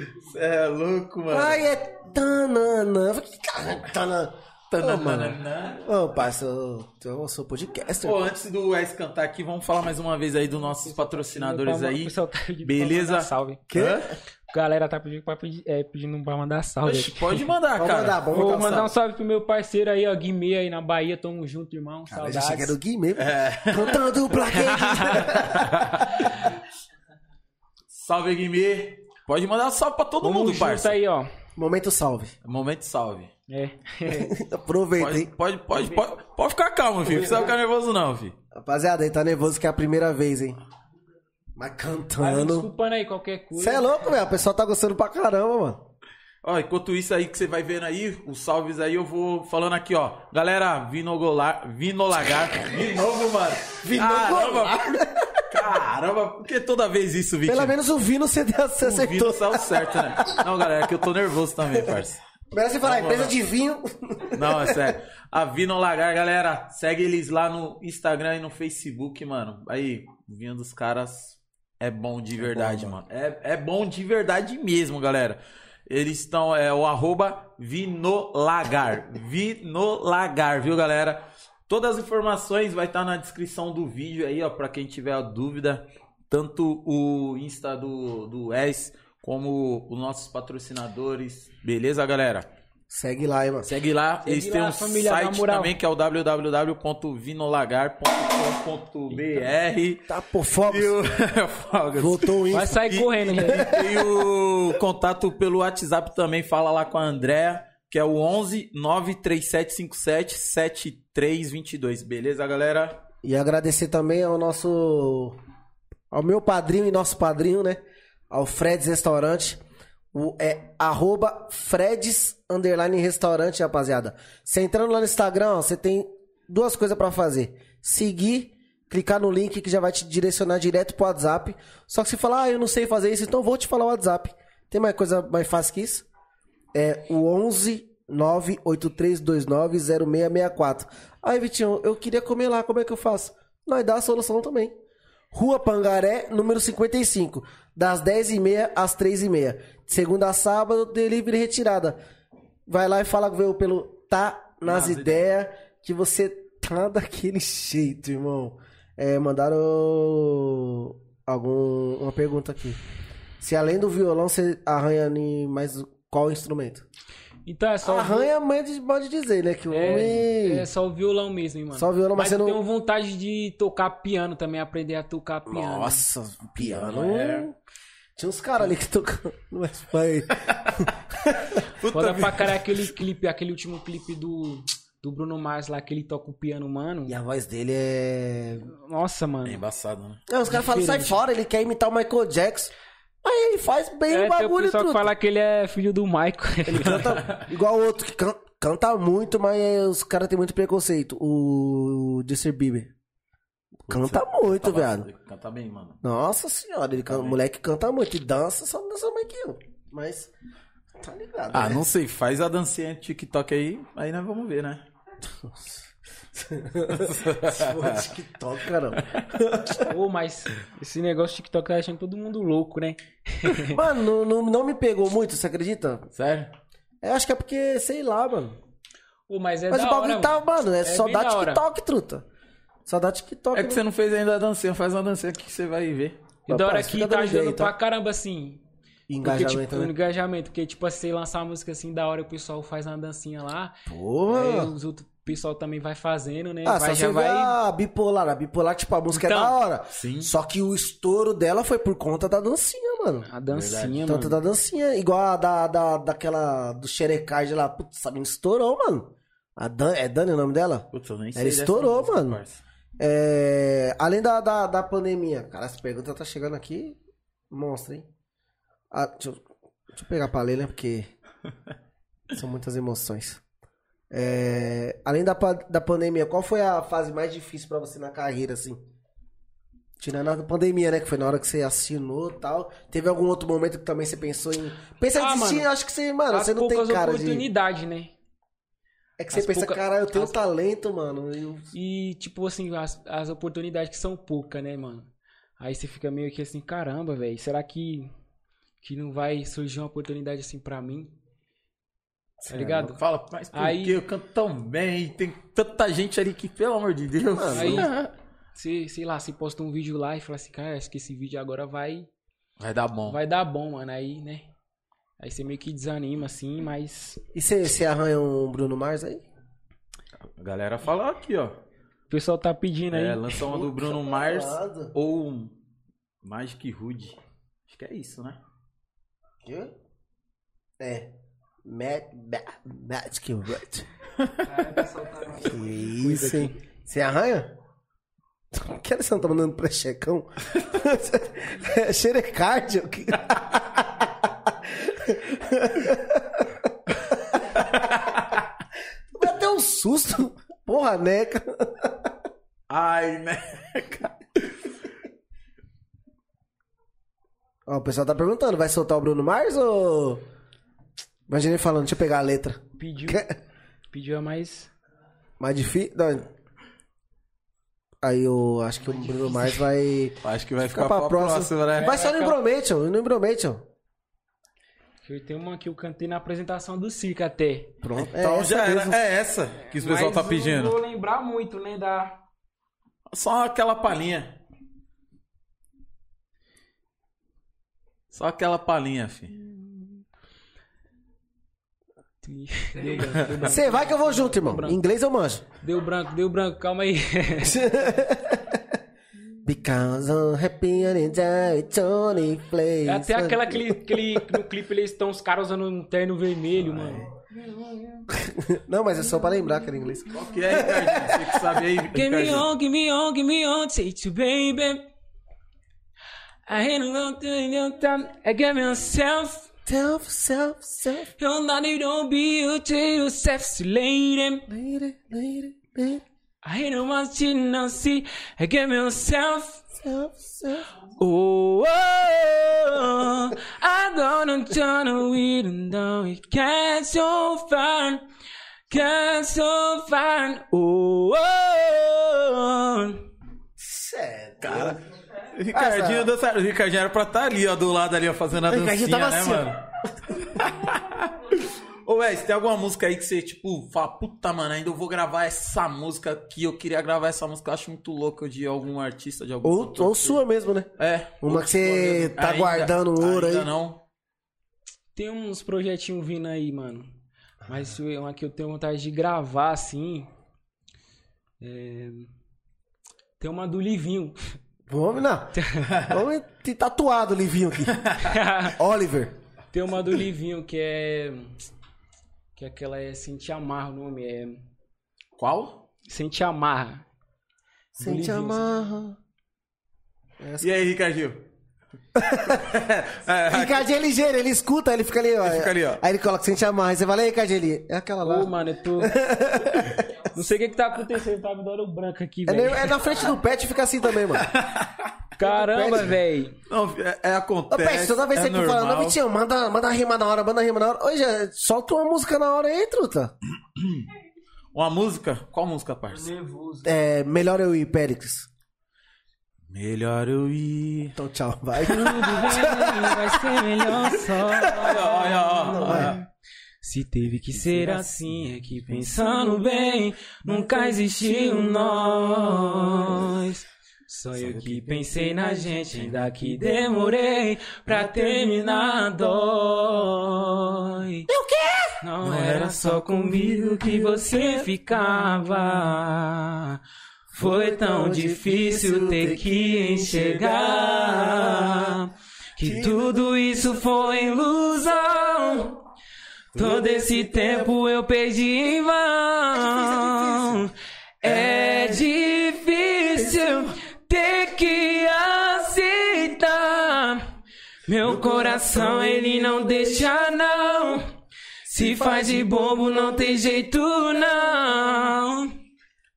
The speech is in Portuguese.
Cê é louco, Ai, é tananã. Eu falei, que tar- tananã. Tá, né, Ô, mano. Tananana. Ô, parceiro, eu sou podcaster. Pô, antes do Wes cantar aqui, vamos falar mais uma vez aí dos nossos patrocinadores Pra- aí. o pessoal tá pedindo pra Beleza? mandar salve. Quê? Hã? Galera tá pedindo pra, pedir- é, pedindo pra mandar salve. Oxe, pode mandar, Vamos cara. mandar, vamos Vou mandar um mandar um salve. salve pro meu parceiro aí, ó, Guimê aí na Bahia. Tamo junto, irmão. Cara, já cheguei Saudades. no Gui mesmo. Contando pra quem. Salve, Guimê. Pode mandar um salve pra todo Tamo mundo, junto parça. aí, ó. Momento salve. Momento salve. É. Aproveita, Pode, hein? pode, pode, pode, pode ficar calmo, filho. Não precisa ficar nervoso, não, filho. Rapaziada, aí tá nervoso que é a primeira vez, hein? Mas Mas me cantando. desculpando aí qualquer coisa. Você é louco, velho. O pessoal tá gostando pra caramba, mano. Ó, enquanto isso aí que você vai vendo aí, os salves aí, eu vou falando aqui, ó. Galera, Vinogolar, Vinolagar. De novo, mano. Vinogolar. Caramba, Caramba, por que toda vez isso, Vitinho? Pelo menos o Vino você você o Vino acertou. saiu certo, né? Não, galera, é que eu tô nervoso também, parça. Melhor você falar, Vamos empresa lá. de vinho. Não, é sério. A Vinolagar, galera, segue eles lá no Instagram e no Facebook, mano. Aí, o vinho dos caras é bom de verdade, bom, mano. É, é bom de verdade mesmo, galera. Eles estão, é o arroba Vinolagar. Vinolagar, viu, galera? Todas as informações vai estar na descrição do vídeo aí, ó, pra quem tiver a dúvida. Tanto o Insta do, do ES, como os nossos patrocinadores. Beleza, galera? Segue lá, hein, mano. Segue lá, Segue eles lá, têm um família, na site moral. também que é o www.vinolagar.com.br Tá por fogos. e o Fogas. Voltou o Vai Insta. sair E- correndo, gente. E o contato pelo WhatsApp também, fala lá com a Andréa, que é o 11 93757 7322. Beleza, galera? E agradecer também ao nosso. Ao meu padrinho e nosso padrinho, né? Ao Freds Restaurante. O, é arroba Freds Underline Restaurante, rapaziada. Você entrando lá no Instagram, ó, você tem duas coisas pra fazer. Seguir, clicar no link que já vai te direcionar direto pro WhatsApp. Só que você fala, ah, eu não sei fazer isso, então eu vou te falar o WhatsApp. Tem mais coisa mais fácil que isso? É o 11 983290664. Aí, Vitinho, eu queria comer lá, como é que eu faço? Nós dá a solução também. Rua Pangaré, número 55, das 10h30 às 3h30. De segunda a sábado, delivery e retirada. Vai lá e fala com o pelo Tá Nas, Nas ideias, que você tá daquele jeito, irmão. É, mandaram algum, uma pergunta aqui. Se além do violão, você arranha em mais qual instrumento? Então é só. Arranha, mãe de- pode dizer, né? Que o homem. É, é só o violão mesmo, hein, mano. Só o violão, mas mas você eu não- tenho vontade de tocar piano também, aprender a tocar piano. Nossa, um piano. É. Tinha uns caras ali que tocando. Mas foi. Foda vida. pra caralho aquele clipe, aquele último clipe do, do Bruno Mars lá, que ele toca o piano, mano. E a voz dele é. Nossa, mano. É embaçado, né? Não, os caras falam, sai Diferente. fora, ele quer imitar o Michael Jackson. Aí ele faz bem É, o tem o um bagulho pessoal tudo. que fala que ele é filho do Michael. Canta igual o outro que can- canta muito, mas é, os caras têm muito preconceito. O Justin Bieber. Canta Tá muito, viado. assim. Canta bem, mano. Nossa senhora, ele can... o moleque canta muito e dança, só não dança mais que eu. Mas. Tá ligado. Ah, né? não sei, faz a dancinha TikTok aí, aí nós vamos ver, né? Porra, TikTok, caramba. Ô, mas esse negócio de TikTok tá deixando todo mundo louco, né? Mano, não, não, não me pegou muito, você acredita? Sério? Eu acho que é porque, sei lá, mano. Ô, mas é Mas da o bagulho hora, tá, mano. mano, é, É só bem dá da hora. TikTok, truta. Só dá TikTok. É que né? você não fez ainda a dancinha, faz uma dancinha que você vai ver. E da hora Rapaz, que fica tá dando ajudando jeito, pra ó. caramba, assim. Porque, Engajamento, tipo, um né? engajamento. Porque, tipo, assim, lançar uma música assim da hora, o pessoal faz uma dancinha lá. tipo, Aí Porra. os outros o pessoal também vai fazendo, né? Ah, vai, só já você vai. vai... a bipolar. A bipolar, tipo, a música é Então, da hora. sim. Só que o estouro dela foi por conta da dancinha, mano. A dancinha, Tanto É, mano. da dancinha, igual a da, da, daquela do Xerecard lá. Putz, essa menina estourou, mano. A Dan, é Dani o nome dela? Putz, eu nem Ela dessa estourou, música, mano. parça. É, além da, da, da pandemia. Cara, essa pergunta tá chegando aqui. Monstro, hein? Ah, deixa, eu, deixa eu pegar pra ler, né? Porque são muitas emoções. É, além da, pa- da pandemia, qual foi a fase mais difícil pra você na carreira, assim? Tirando a pandemia, né? Que foi na hora que você assinou e tal. Teve algum outro momento que também você pensou em. Pensa em Ah, desistir, mano, acho que você, mano, as você não tem poucas cara de. oportunidade, né? É que você as pensa, pouca- caralho, eu tenho as- talento, mano. Eu... E, tipo assim, as, as oportunidades que são poucas, né, mano? Aí você fica meio que assim, caramba, velho, será que, que não vai surgir uma oportunidade assim pra mim? Tá É, ligado? É, Fala, mas por Aí- que eu canto tão bem? Tem tanta gente ali que, pelo amor de Deus. Mano, Aí, você, sei lá, você posta um vídeo lá e fala assim, cara, acho que esse vídeo agora vai, Vai dar bom. vai dar bom, mano. Aí, né? Aí você meio que desanima, assim, mas E você, você arranha um Bruno Mars aí? A galera fala aqui, ó. o pessoal tá pedindo aí. É, lança uma do Bruno tá Mars Caralho. ou um Magic Hood. Acho que é isso, né? Quê? É. Ma- ma- Magic Rat. Cara, o pessoal tá- Que isso, hein? Você arranha? Que eles estão mandando pré-checão? é xerecárdio? Que- Vai até um susto. Porra, neca. Ai, né? Ó, o pessoal tá perguntando, vai soltar o Bruno Mars ou... Imagina ele falando, deixa eu pegar a letra. Pediu, Que- pediu a mais. Mais difícil... Não. Aí eu acho que o Bruno Mars vai... Acho que vai Fica ficar pra pra, próxima. próxima, né? Vai só no Imbromation, no Imbromation. Eu tenho uma que eu cantei na apresentação do circo até. Pronto. É Então essa já era. mesmo. É essa que o pessoal Mas tá eu pedindo. Não vou lembrar muito, né? Da. Só aquela palhinha. Só aquela palhinha, fi. Deu branco, Você vai que eu vou junto, irmão. Em inglês eu manjo. deu branco, deu branco, calma aí. Because I'm happy and enjoy Tony Place. É até aquela que, ele- que ele- que no clipe eles estão os caras usando um terno vermelho, mano. Não, mas é só pra lembrar que era em inglês. Qual que é, Ricardinho? Você que sabe aí, Give me Ricardinho. on, give me on, give me on, take to baby. I ain't long to your time, I give myself. Self, self, self, You're not, you don't be you to yourself, so lady. lady, lady, lady, I ain't want you to see, I give myself. self, self. Oh, oh, oh, I don't turn away and now it can't so far, can't so far. Oh, oh, oh. Sério. Cara. Ricardinho, dançaram. O Ricardinho era pra estar ali, ó, do lado ali, ó, fazendo a dancinha, Ricardinho tava né, assim, ó. mano? Ô, Wes, tem alguma música aí que você, tipo, fala, puta, mano, ainda eu vou gravar essa música aqui, eu queria gravar essa música, eu acho muito louco de algum artista, de algum... Ou, cantor ou que- sua mesmo, né? É. Uma ou que você sua mesmo. tá guardando o ouro ainda aí. não. Tem uns projetinhos vindo aí, mano. Mas se eu- uma que eu tenho vontade de gravar, assim. é, Tem uma do Livinho. Vamos, não. Vamos te tatuar do Livinho aqui. Oliver. Tem uma do Livinho que é. Que aquela é Sem Te Amar o nome. É. Qual? Sem Te Amar. Do Sem te Livinho, amarra. E aí, Ricardinho? é, Ricardinho é ligeiro, ele escuta, ele fica ali, ó. fica ali, ó. Aí ele coloca sem te amarra. Aí você fala, "Ei, Ricardinho, ele- é aquela lá. Ô, mano, eu tô. Não sei o que que tá acontecendo, tá me dando branco aqui, É, velho. na- é na frente do pet fica assim também, mano. Caramba, velho. não, é, é Ô, acontece, Pet, toda vez é que tu fala, não, normal. Vitinho, manda, manda a rima na hora, manda a rima na hora. Ô, já solta uma música na hora aí, truta. Uma música? Qual música, parça? Nervoso. É, melhor eu ir, Péricles. Melhor eu ir... Então, tchau, vai. Tudo bem, vai ser melhor só. é. Olha, olha, ó, olha. Se teve que ser assim, é que pensando bem, nunca existiu nós. Só eu que pensei na gente, ainda que demorei pra terminar dói. O quê? Não era só comigo que você ficava. Foi tão difícil ter que enxergar que tudo isso foi ilusão. Todo esse tempo eu perdi em vão. É difícil ter que aceitar. Meu coração ele não deixa não. Se faz de bobo não tem jeito não.